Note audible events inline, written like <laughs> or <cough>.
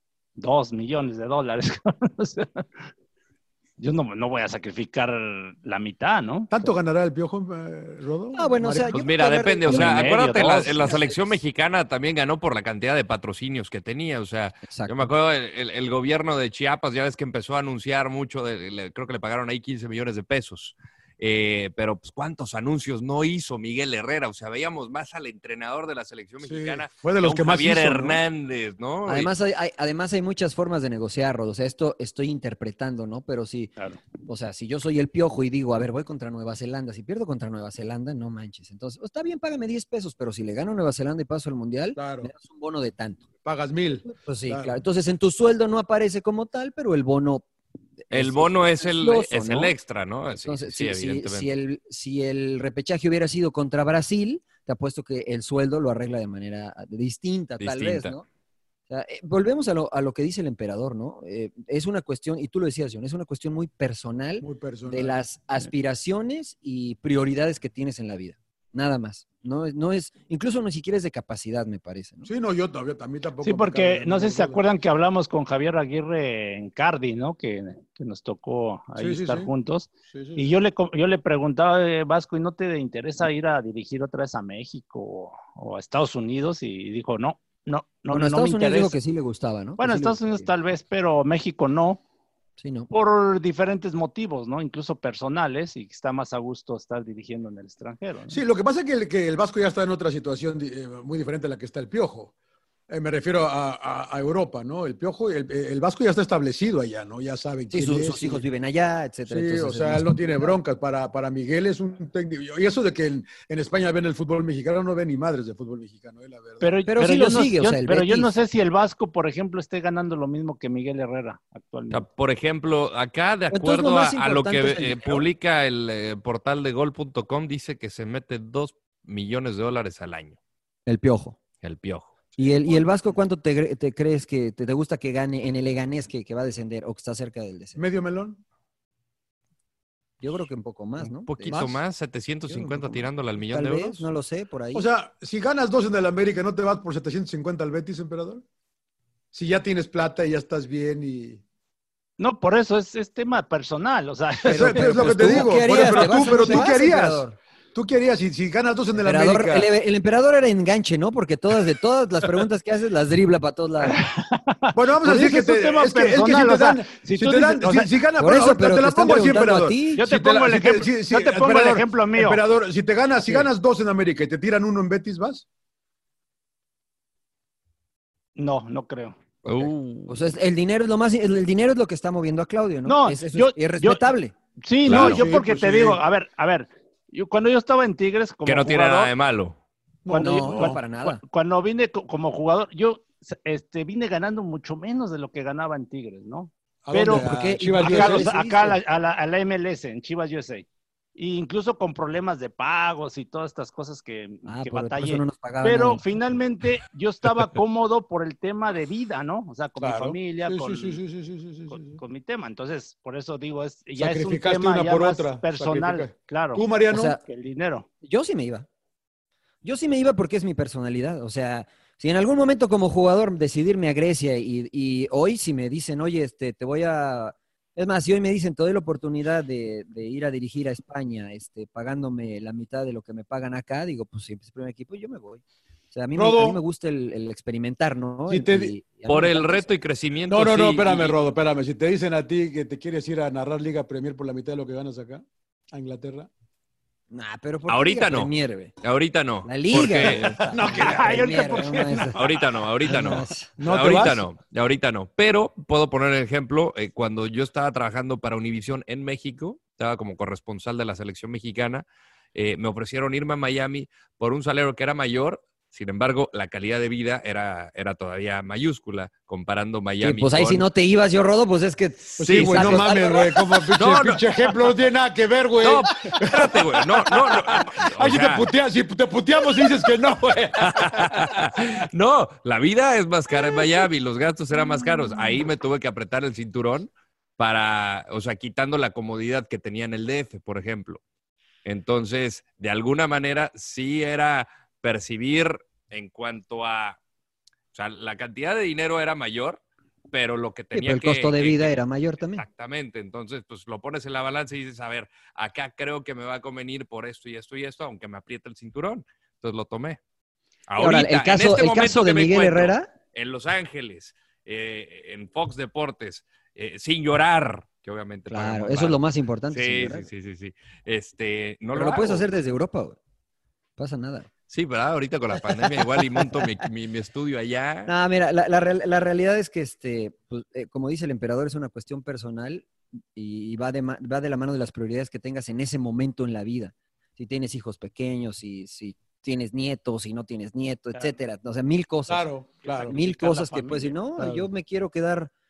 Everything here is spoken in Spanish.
dos millones de dólares, <laughs> o sea, yo no, no voy a sacrificar la mitad, ¿no? ¿Tanto ganará el piojo, eh, Rodo? Ah, bueno, o sea, Pues yo mira, puedo hablar depende, de- o sea, medio, acuérdate, en la, dos, en la tres. selección mexicana también ganó por la cantidad de patrocinios que tenía, o sea, Exacto. yo me acuerdo el, el- el gobierno de Chiapas, ya ves que empezó a anunciar mucho, de- le- creo que le pagaron ahí 15 millones de pesos, Eh, pero pues cuántos anuncios no hizo Miguel Herrera, o sea, veíamos más al entrenador de la selección Sí, mexicana. fue de que a los un que más Javier hizo, ¿no? Hernández, ¿no? Además hay, hay- además hay muchas formas de negociar, Rodo. O sea, esto estoy interpretando, ¿no? Pero si, Claro. o sea, si yo soy el piojo y digo, a ver, voy contra Nueva Zelanda, si pierdo contra Nueva Zelanda, no manches. Entonces, "Oh, está bien, págame 10 pesos, pero si le gano a Nueva Zelanda y paso el mundial, Claro, me das un bono de tanto. pagas mil. Pues sí, Claro. claro. Entonces, en tu sueldo no aparece como tal, pero el bono. el bono es el, precioso, es el ¿no? extra, ¿no? Sí, Entonces, sí, si- si, evidentemente. si el, si el repechaje hubiera sido contra Brasil, te apuesto que el sueldo lo arregla de manera distinta, tal vez, Distinta. ¿no? O sea, eh, volvemos a lo, a lo que dice el emperador, ¿no? Eh, es una cuestión, y tú lo decías, John, es una cuestión muy personal Muy personal. de las aspiraciones y prioridades que tienes en la vida. Nada más. No, es- no es, incluso ni siquiera es de capacidad, me parece, ¿no? Sí, no, yo todavía también tampoco. Sí, me porque cabe no sé si se ninguna duda. acuerdan que hablamos con Javier Aguirre en Cardi, ¿no? Que, que nos tocó ahí Sí, sí, estar sí. juntos. Sí, sí, Y yo le, co- yo le preguntaba, eh, Vasco, ¿y no te interesa ir a dirigir otra vez a México o, o a Estados Unidos? Y dijo, no, no, bueno, no, a no me Estados Unidos dijo interesa. que sí le gustaba, ¿no? Bueno, Que sí le Estados Unidos gustaría. tal vez, pero México no, Sí, no. por diferentes motivos, ¿no? Incluso personales, y está más a gusto estar dirigiendo en el extranjero. ¿no? Sí, lo que pasa es que el, que el Vasco ya está en otra situación di- eh, muy diferente a la que está el Piojo. Eh, me refiero a, a- a Europa, ¿no? El piojo, el, el vasco ya está establecido allá, ¿no? Ya saben Sí, quién su- es, sus y- hijos viven allá, etcétera. Sí, entonces o es sea, más él no tiene complicado. broncas. Para, para Miguel es un técnico. Y eso de que en, en España ven el fútbol mexicano, no ven ni madres de fútbol mexicano, eh, la verdad. Pero, Pero sí yo lo no- sigue, o yo- sea, el pero yo Betis. no sé si el Vasco, por ejemplo, esté ganando lo mismo que Miguel Herrera actualmente. sea, Ah, por ejemplo, acá, de Entonces, lo acuerdo a, más a lo que importante es el eh, dinero. publica el eh, portal de gol.com, dice que se mete 2 millones de dólares al año, El piojo. el piojo. ¿Y el, ¿Y el Vasco cuánto te, gre- te crees que te, te gusta que gane en el Leganés que, que va a descender o que está cerca del descenso? ¿Medio melón? Yo creo que un poco más, ¿no? Un poquito más, 750 tirándole al millón Tal de vez, euros. no lo sé, por ahí. O sea, si ganas dos en el América, ¿no te vas por 750 al Betis, emperador? Si ya tienes plata y ya estás bien y... No, por eso es, es tema personal. O sea, <laughs> Pues Eso es lo pues que te digo. Bueno, pero tú, pero tú querías. Tú querías, y si ganas dos en el Emperador- América... el, el emperador era enganche, ¿no? Porque todas de todas las preguntas que haces las dribla para todos lados. Bueno, vamos a Por decir que eso es te, un tema es que, es que si personal, te o sea, dan, si si, tú te dan, dices- o si, sea, si gana, por eso, ahorita pero te te la están pongo así, preguntando a emperador. ti. Yo te Si pongo la- el si te- ejemplo- si- si- yo te pongo el emperador, ejemplo mío. Emperador, si te ganas, si Sí. ganas dos en América y te tiran uno en Betis, ¿vas? No, no creo. Uh, O sea, es- el dinero es lo más, el, el dinero es lo que está moviendo a Claudio, ¿no? No, es, eso yo- es- y es respetable. Sí, Claro. no, yo Sí, porque pues te sí. digo, a ver, a ver, yo, cuando yo estaba en Tigres como Que no tiene jugador, nada de malo. cuando, No, yo- no, cuando- para nada. cu- cuando vine co- como jugador, yo este, vine ganando mucho menos de lo que ganaba en Tigres, ¿no? ¿A Pero dónde? ¿A acá, Chivas acá USA? los- acá a, la, a la- a la MLS, en Chivas USA. Y E incluso con problemas de pagos y todas estas cosas que, Ah, que por- por batallé. eso no nos pagaban Pero nada. finalmente yo estaba <laughs> cómodo por el tema de vida, ¿no? O sea, con mi Claro. familia, Sí, sí, con, sí, sí, con- con mi tema. Entonces, por eso digo, es, ya es un Sacrificaste tema una ya por más otra. personal, Sacrifica- claro. ¿Tú, Mariano? O sea, el dinero. Yo sí me iba. Yo sí me iba porque es mi personalidad. O sea, si en algún momento como jugador decidirme a Grecia y, y hoy si me dicen, oye, este, te voy a... Es más, si hoy me dicen, te doy la oportunidad de, de ir a dirigir a España, este, pagándome la mitad de lo que me pagan acá, digo, pues si es el primer equipo, yo me voy. O sea, a mí, me, Rodo. a mí me gusta el, el experimentar, ¿no? Si te Y- di- y a mí Por me el encanta reto y crecimiento. No, no, no, sí, espérame, y- Rodo, espérame. Si te dicen a ti que te quieres ir a narrar Liga Premier por la mitad de lo que ganas acá, a Inglaterra. Nah, pero ¿por qué Ahorita Liga no. Premier, güey? Ahorita no. La liga. <laughs> porque- güey, está- <laughs> No, que- Liga ay, ahorita Premier, por no qué. mames. Ahorita no, ahorita Ah, no. No, ¿te ahorita vas? no, ahorita no. Pero puedo poner el ejemplo, eh, cuando yo estaba trabajando para Univisión en México, estaba como corresponsal de la selección mexicana, eh, me ofrecieron irme a Miami por un salario que era mayor, sin embargo, la calidad de vida era, era todavía mayúscula, comparando Miami. Sí, pues ahí con- si no te ibas yo, Rodo, pues es que... sí, güey, no sacas- mames, güey, <laughs> como pinche- No, no. pinche ejemplo no tiene nada que ver, güey. No, espérate, güey. No, <laughs> no, no. Ay, si, sea- te putea- si te puteamos y dices que no, güey. <laughs> No, la vida es más cara en Miami, los gastos eran más caros. Ahí me tuve que apretar el cinturón para, o sea, quitando la comodidad que tenía en el DF, por ejemplo. Entonces, de alguna manera, sí era percibir en cuanto a, o sea, la cantidad de dinero era mayor, pero lo que Sí, tenía pero el que- costo de que- vida que- era mayor también. Exactamente. Entonces, pues lo pones en la balanza y dices, a ver, acá creo que me va a convenir por esto y esto y esto, aunque me apriete el cinturón. Entonces lo tomé. este Ahora, el caso- el momento caso de que me Miguel encuentro Herrera. En Los Ángeles, eh, en Fox Deportes, eh, sin llorar, que obviamente. pagan Claro, muy eso es lo barato. más importante. sin Sí, llorar. sí, sí, sí, sí. Este, no Pero lo, lo, puedes hago. hacer desde Europa, güey. Pasa nada. Sí, ¿verdad? Ahorita con la pandemia igual y monto mi, mi- mi estudio allá. No, mira, la, la real- la realidad es que, este, pues, eh, como dice el emperador, es una cuestión personal y, y va, de ma- va de la mano de las prioridades que tengas en ese momento en la vida. Si tienes hijos pequeños, si, si tienes nietos, si no tienes nietos, Claro. etcétera. O sea, mil cosas. <laughs> Claro, claro. Mil Sacrificar la cosas que puedes decir, familia, no, claro. yo me quiero quedar